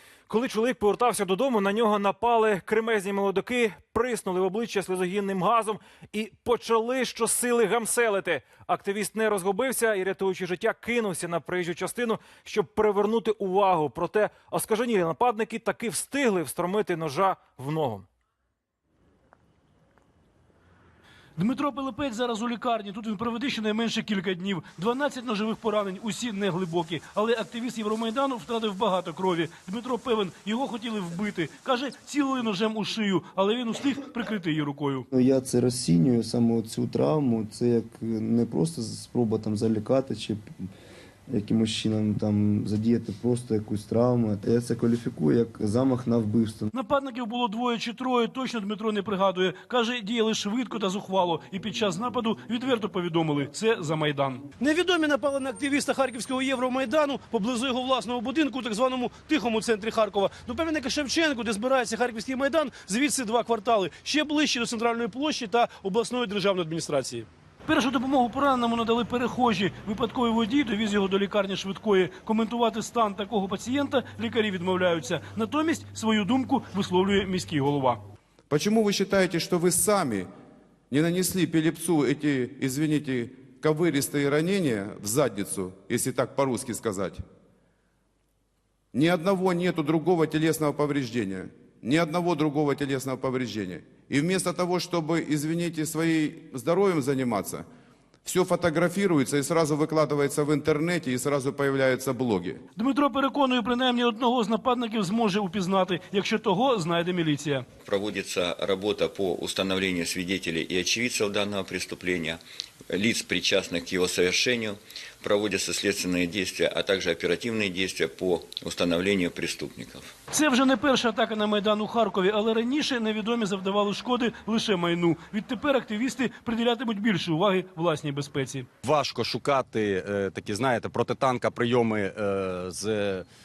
Коли чоловік повертався додому, на нього напали кремезні молодики, приснули в обличчя сльозогінним газом і почали щосили гамселити. Активіст не розгубився і, рятуючи життя, кинувся на проїжджу частину, щоб привернути увагу. Проте оскаженілі нападники таки встигли встромити ножа в ногу. Дмитро Пилипець зараз у лікарні. Тут він проведе щонайменше кілька днів. 12 ножових поранень, усі не глибокі. Але активіст Євромайдану втратив багато крові. Дмитро певен, його хотіли вбити. Каже, цілили ножем у шию, але він устиг прикрити її рукою. Ну, Я це розцінюю саме цю травму. Це як не просто спроба там залікати чи якимось чином там задіяти просто якусь травму. Я це кваліфікую як замах на вбивство. Нападників було двоє чи троє. Точно Дмитро не пригадує. Каже, діяли швидко та зухвало. І під час нападу відверто повідомили це за майдан. Невідомі напали на активіста харківського Євромайдану поблизу його власного будинку, у так званому тихому центрі Харкова. До пам'ятника Шевченку, де збирається харківський майдан, звідси два квартали. Ще ближче до центральної площі та обласної державної адміністрації. Першу допомогу пораненому надали перехожі випадковий водій, довіз його до лікарні швидкої. Коментувати стан такого пацієнта лікарі відмовляються. Натомість свою думку висловлює міський голова. Почему вы считаете, что вы сами не нанесли Пелепцу эти, извините, ковыристые ранения в задницу, если так по-русски сказать? Ни одного нету другого телесного повреждения. Ни одного другого телесного повреждения. И вместо того, чтобы, извините, своим здоровьем заниматься, все фотографируется и сразу выкладывается в интернете, и сразу появляются блоги. Дмитро переконує, принаймні одного из нападников, сможет упізнати, если того знайде милиция. Проводится работа по установлению свидетелей и очевидцев данного преступления. лиц, причастных к его совершению, проводятся следственные действия, а також оперативні дії по установлению преступників. Це вже не перша атака на майдан у Харкові, але раніше невідомі завдавали шкоди лише майну. Відтепер активісти приділятимуть більше уваги власній безпеці. Важко шукати е, такі, знаєте, протитанка прийоми е, з е,